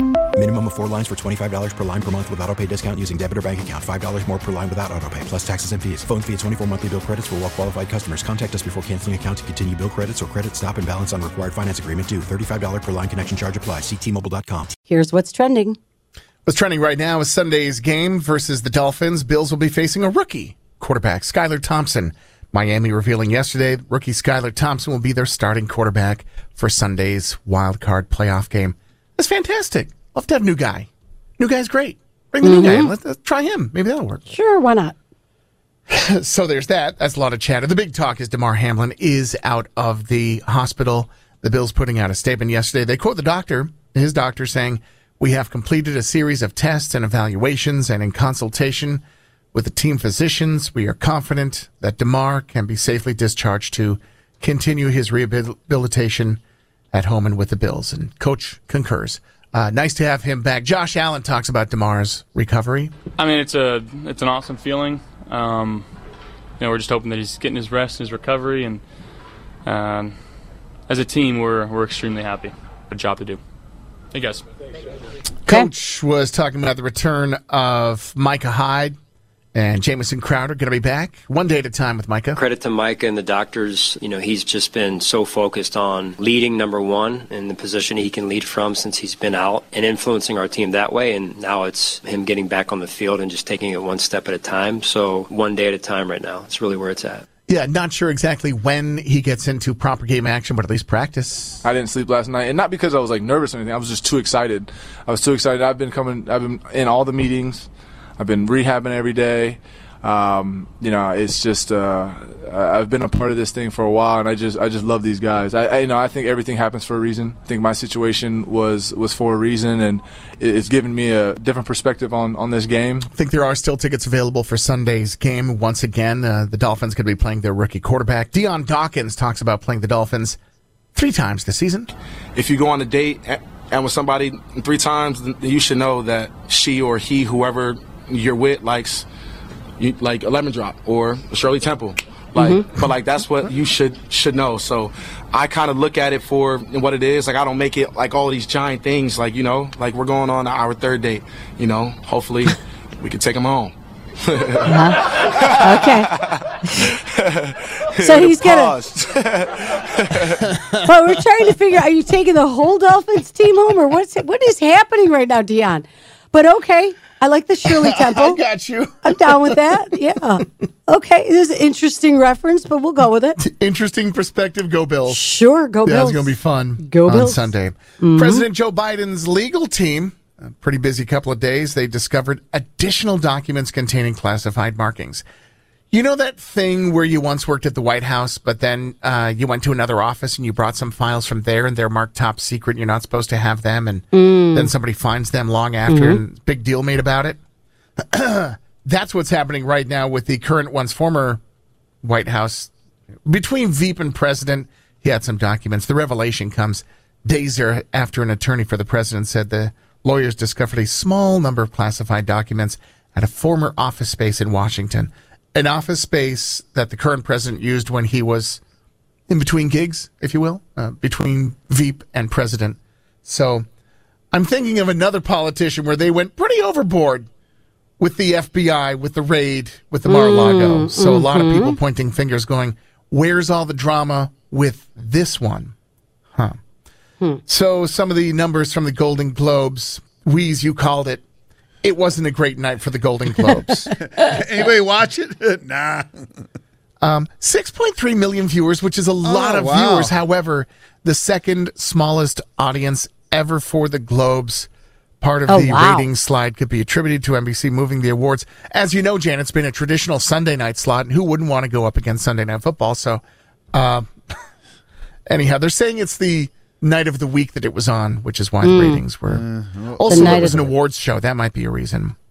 Minimum of four lines for $25 per line per month with auto pay discount using debit or bank account. $5 more per line without auto pay, plus taxes and fees. Phone fee at 24 monthly bill credits for all well qualified customers. Contact us before canceling account to continue bill credits or credit stop and balance on required finance agreement due. $35 per line connection charge apply. Ctmobile.com. Here's what's trending. What's trending right now is Sunday's game versus the Dolphins. Bills will be facing a rookie quarterback, Skylar Thompson. Miami revealing yesterday rookie Skylar Thompson will be their starting quarterback for Sunday's wild card playoff game. That's fantastic. Love to have a new guy. New guy's great. Bring the new guy. Mm-hmm. Let's, let's try him. Maybe that'll work. Sure, why not? so there's that. That's a lot of chatter. The big talk is Damar Hamlin is out of the hospital. The Bills putting out a statement yesterday. They quote the doctor, his doctor saying, We have completed a series of tests and evaluations, and in consultation with the team physicians, we are confident that DeMar can be safely discharged to continue his rehabilitation at home and with the Bills. And coach concurs. Uh, nice to have him back. Josh Allen talks about Damar's recovery. I mean, it's a it's an awesome feeling. Um, you know, we're just hoping that he's getting his rest, his recovery, and um, as a team, we're we're extremely happy. A job to do. Hey guys. Coach was talking about the return of Micah Hyde and Jamison Crowder going to be back one day at a time with Micah. Credit to Micah and the doctors. You know, he's just been so focused on leading number one in the position he can lead from since he's been out and influencing our team that way. And now it's him getting back on the field and just taking it one step at a time. So one day at a time right now. It's really where it's at. Yeah, not sure exactly when he gets into proper game action, but at least practice. I didn't sleep last night, and not because I was like nervous or anything. I was just too excited. I was too excited. I've been coming. I've been in all the meetings. I've been rehabbing every day. Um, you know, it's just uh, I've been a part of this thing for a while, and I just I just love these guys. I, I you know I think everything happens for a reason. I think my situation was was for a reason, and it's given me a different perspective on on this game. I think there are still tickets available for Sunday's game. Once again, uh, the Dolphins could be playing their rookie quarterback. Dion Dawkins talks about playing the Dolphins three times this season. If you go on a date and with somebody three times, you should know that she or he, whoever you're with, likes you, like a lemon drop or Shirley Temple. Like, mm-hmm. but like that's what you should should know. So, I kind of look at it for what it is. Like, I don't make it like all these giant things. Like, you know, like we're going on our third date. You know, hopefully, we can take them home. uh-huh. Okay. so he's gonna. but we're trying to figure. Are you taking the whole Dolphins team home, or what's what is happening right now, Dion? But okay, I like the Shirley Temple. I got you. I'm down with that. Yeah. Okay, this is an interesting reference, but we'll go with it. Interesting perspective. Go Bills. Sure, go Bills. It's going to be fun. Go on Bills. Sunday. Mhm. President Joe Biden's legal team, a pretty busy couple of days, they discovered additional documents containing classified markings. You know that thing where you once worked at the White House, but then uh, you went to another office and you brought some files from there and they're marked top secret and you're not supposed to have them, and Mm. then somebody finds them long after Mhm. and big deal made about it? That's what's happening right now with the current one's former White House. Between Veep and President, he had some documents. The revelation comes days er- after an attorney for the president said the lawyers discovered a small number of classified documents at a former office space in Washington. An office space that the current president used when he was in between gigs, if you will, uh, between Veep and president. So I'm thinking of another politician where they went pretty overboard with the FBI, with the raid, with the Mar-a-Lago. Mm, so a lot of people pointing fingers going, where's all the drama with this one? Huh. So some of the numbers from the Golden Globes, Wheeze, you called it. It wasn't a great night for the Golden Globes. Anybody watch it? nah. Um, 6.3 million viewers, which is a lot Oh, of wow. viewers. However, the second smallest audience ever for the Globes. Part of Oh, the wow. ratings slide could be attributed to NBC moving the awards. As you know, Jan, it's been a traditional Sunday night slot, and who wouldn't want to go up against Sunday Night Football? So, uh, anyhow, they're saying it's the night of the week that it was on, which is why the Mm. ratings were. Also, night it was of an awards show. That might be a reason.